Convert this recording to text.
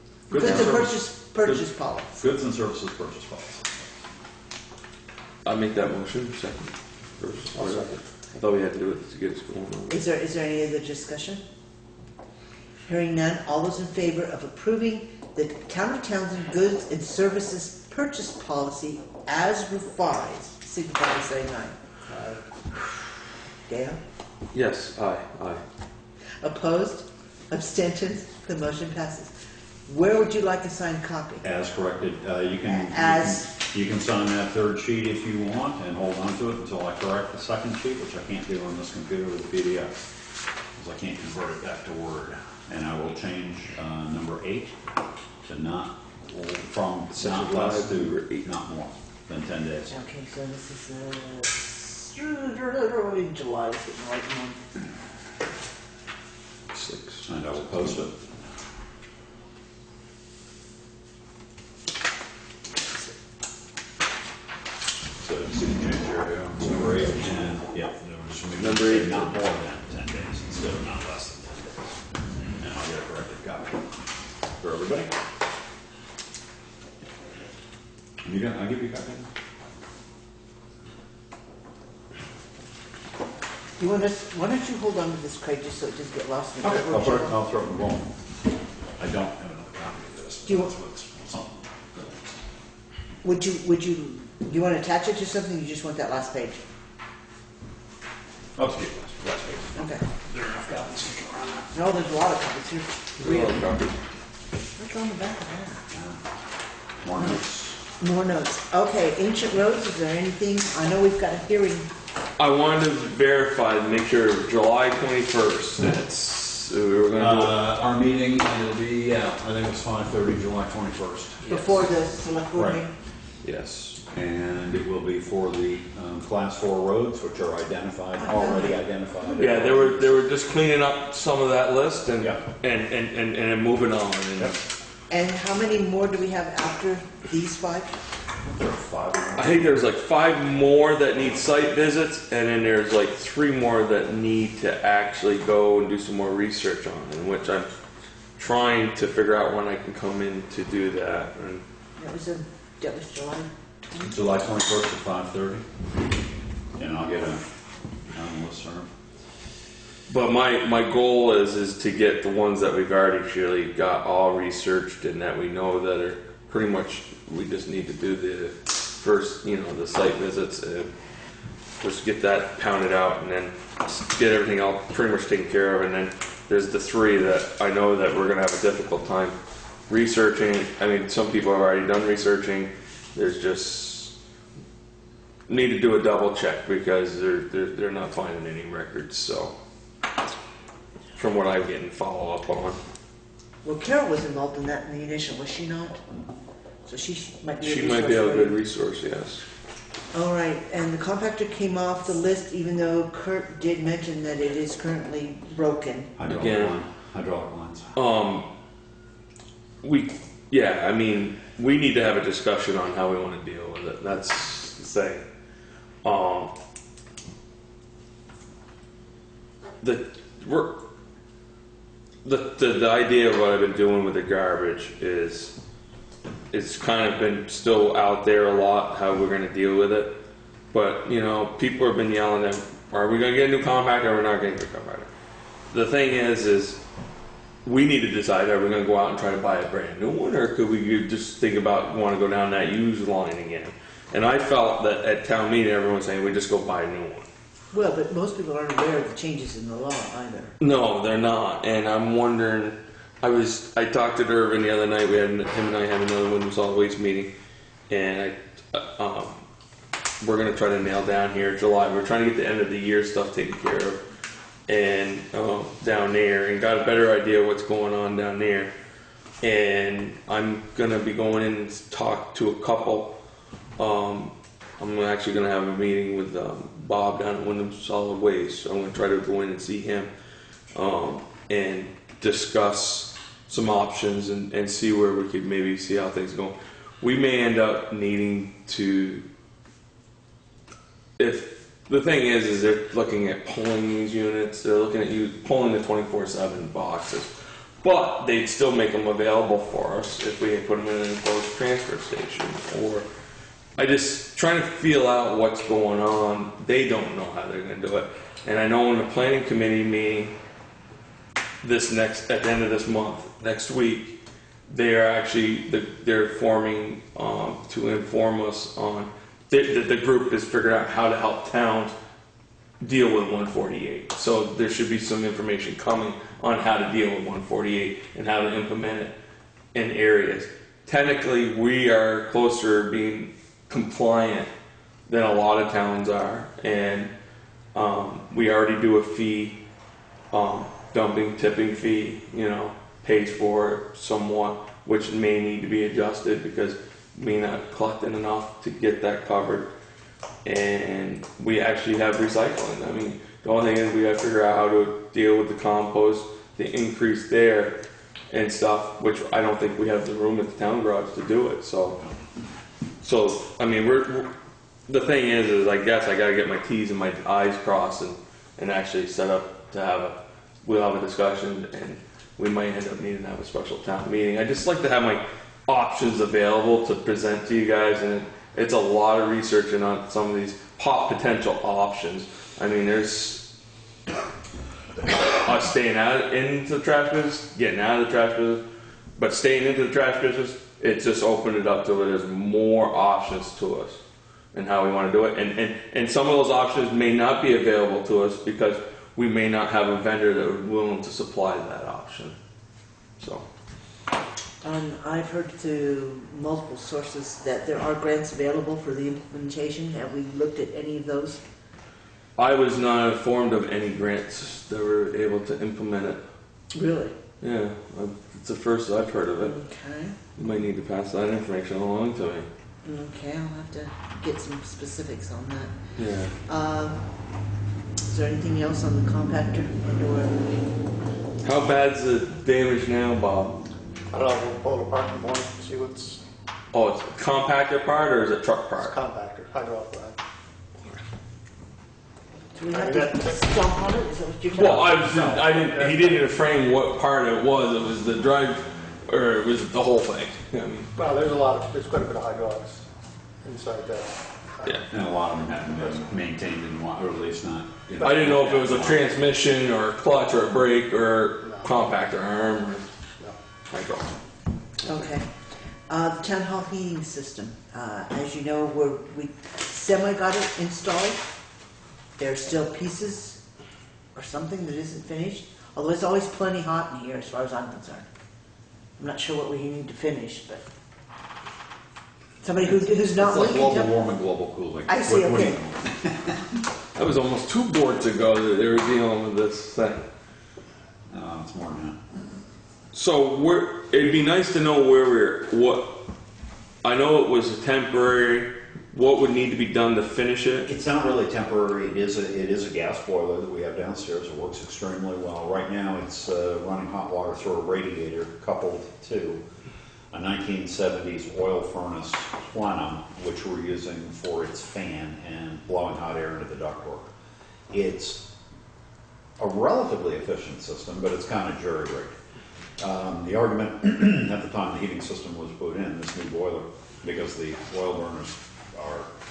Goods goods and and services. purchase, purchase policy. Goods and services purchase policy. I make that motion, second. First, I'll whatever. I thought we had to do it to get us going on. Is there, is there any other discussion? Hearing none, all those in favor of approving the Town of Townshend goods and services purchase policy as revised, signify by saying aye. Dale? Yes, aye, aye. Opposed? Abstentions? The motion passes. Where would you like a signed copy? As corrected, uh, you can. you can- You can sign that third sheet if you want and hold on to it until I correct the second sheet, which I can't do on this computer with PDF. Because I can't convert it back to Word. And I will change, uh, number eight to not, from not less to eight. not more than ten days. Okay, so this is, uh, July, is it the right month? Six. And I will post it. So you see the change area, number eight, and, yeah, Number eight. Not more than ten days, instead of not less than ten days. And I'll get a corrected copy for everybody. You got, I'll give you a copy. You want us, why don't you hold on to this, Craig, just so it doesn't get lost in the. Okay, I'll put it. I'll throw it in the roll. I don't have another copy of this. Do you That's what's- something. Would you, would you, do you want to attach it to something, you just want that last page? I'll just give last, last page. Okay. There are enough copies. No, there's a lot of copies here. Three of them. Copy. What's on the back of that? More notes. More notes. Okay, ancient roads, is there anything, I know we've got a hearing, I wanted to verify, to make sure July twenty-first, that's, we were gonna do. Uh, our meeting, it'll be, yeah, I think it's five thirty, July twenty-first. before the select board Right. meeting. Yes. And it will be for the, um, class four roads, which are identified, already identified. Yeah, they were, they were just cleaning up some of that list and, Yeah. and, and, and, and moving on. and- Yep. And how many more do we have after these five? There are five. I think there's like five more that need site visits, and then there's like three more that need to actually go and do some more research on, in which I'm trying to figure out when I can come in to do that. And That was in, that was July. July twenty-first at five thirty. And I'll get a, on the list. But my, my goal is is to get the ones that we've already actually got all researched and that we know that are pretty much we just need to do the first you know the site visits and just get that pounded out and then get everything else pretty much taken care of and then there's the three that I know that we're gonna have a difficult time researching. I mean some people have already done researching. There's just need to do a double check because they're they're, they're not finding any records so from what I'm getting follow up on. Well, Carol was involved in that in the initial, was she not? So she sh- might be a She might be a resource good for resource, yes. All right, and the compactor came off the list even though Kurt did mention that it is currently broken. Hydraulic Again. line, hydraulic lines. Um, we, yeah, I mean, we need to have a discussion on how we want to deal with it. That's the thing. Um, the we're the, the the idea of what I've been doing with the garbage is it's kind of been still out there a lot how we're going to deal with it. But you know, people have been yelling at, "Are we going to get a new compactor? Or we're not getting a new compactor?" The thing is, is we need to decide: Are we going to go out and try to buy a brand new one, or could we just think about want to go down that used line again? And I felt that at town meeting, everyone's saying we just go buy a new one. Well, but most people aren't aware of the changes in the law either. No, they're not. And I'm wondering. I was. I talked to Irvin the other night. We had him and I had another Windham Solid Waste meeting, and I, uh, um, we're gonna try to nail down here July. We're trying to get the end of the year stuff taken care of, and um, down there, and got a better idea what's going on down there. And I'm gonna be going in and talk to a couple. Um, I'm actually gonna have a meeting with um, Bob down at Windham Solid Waste. So I'm gonna try to go in and see him um, and discuss some options and, and see where we could maybe see how things go. We may end up needing to, if the thing is, is they're looking at pulling these units, they're looking at you pulling the 24/7 boxes, but they'd still make them available for us if we had put them in an enclosed transfer station. Or I just trying to feel out what's going on. They don't know how they're going to do it, and I know in the planning committee meeting this next at the end of this month, next week, they are actually they're forming um, to inform us on the, the, the group is figuring out how to help towns deal with 148. So there should be some information coming on how to deal with 148 and how to implement it in areas. Technically, we are closer being compliant than a lot of towns are, and um, we already do a fee, um, dumping tipping fee, you know, pays for it somewhat, which may need to be adjusted because we not collecting enough to get that covered. And we actually have recycling. I mean, the only thing is we gotta figure out how to deal with the compost, the increase there and stuff, which I don't think we have the room at the town garage to do it, so. So, I mean, we're, we're- the thing is, is I guess I gotta get my Ts and my Is crossed and, and actually set up to have a, we'll have a discussion and we might end up needing to have a special town meeting. I just like to have my options available to present to you guys and it's a lot of researching on some of these pot potential options. I mean, there's us staying out into the trash business, getting out of the trash business, but staying into the trash business, it just opened it up to where there's more options to us and how we want to do it. And, and, and some of those options may not be available to us because we may not have a vendor that would willing to supply that option. So, Um, I've heard through multiple sources that there are grants available for the implementation. Have we looked at any of those? I was not informed of any grants that were able to implement it. Really? Yeah, I- it's the first I've heard of it. Okay, You might need to pass that information along to me. okay, I'll have to get some specifics on that. Yeah. Um, is there anything else on the compactor? Or, How bad's the damage now, Bob? I don't know, we'll pull it apart in the morning, see what's, Oh, it's a compactor part or is it truck it's part? compactor, hydraulic line. do we have to stomp on it? Is that what you're Well, I telling was, I didn't, he didn't frame what part it was. It was the drive, or it was the whole thing. I mean, Well, there's a lot of, there's quite a bit of hydraulics inside that. yeah. And a lot of them haven't been maintained in, wa- or at least not. you know, I didn't know if it was a transmission or a clutch or a brake or compactor arm or No. hydraulic. Okay. Uh, the town hall heating system, uh, as you know, we're, we semi got it installed. There are still pieces or something that isn't finished, although it's always plenty hot in here as far as I'm concerned. I'm not sure what we need to finish, but somebody who, who's not It's like leaking. global tell- warming, global cooling. I see, What- what do you okay. know? That was almost two boards ago that they were dealing with this thing. Uh, it's more than that. So it'd be nice to know where we're, what, I know it was a temporary, what would need to be done to finish it? It's not really temporary, it is a, it is a gas boiler that we have downstairs, it works extremely well. Right now, it's uh, running hot water through a radiator coupled to a 1970s oil furnace plenum, which we're using for its fan and blowing hot air into the ductwork. It's a relatively efficient system, but it's kind of jury-rigged. Um, the argument at the time the heating system was put in, this new boiler, because the oil burners are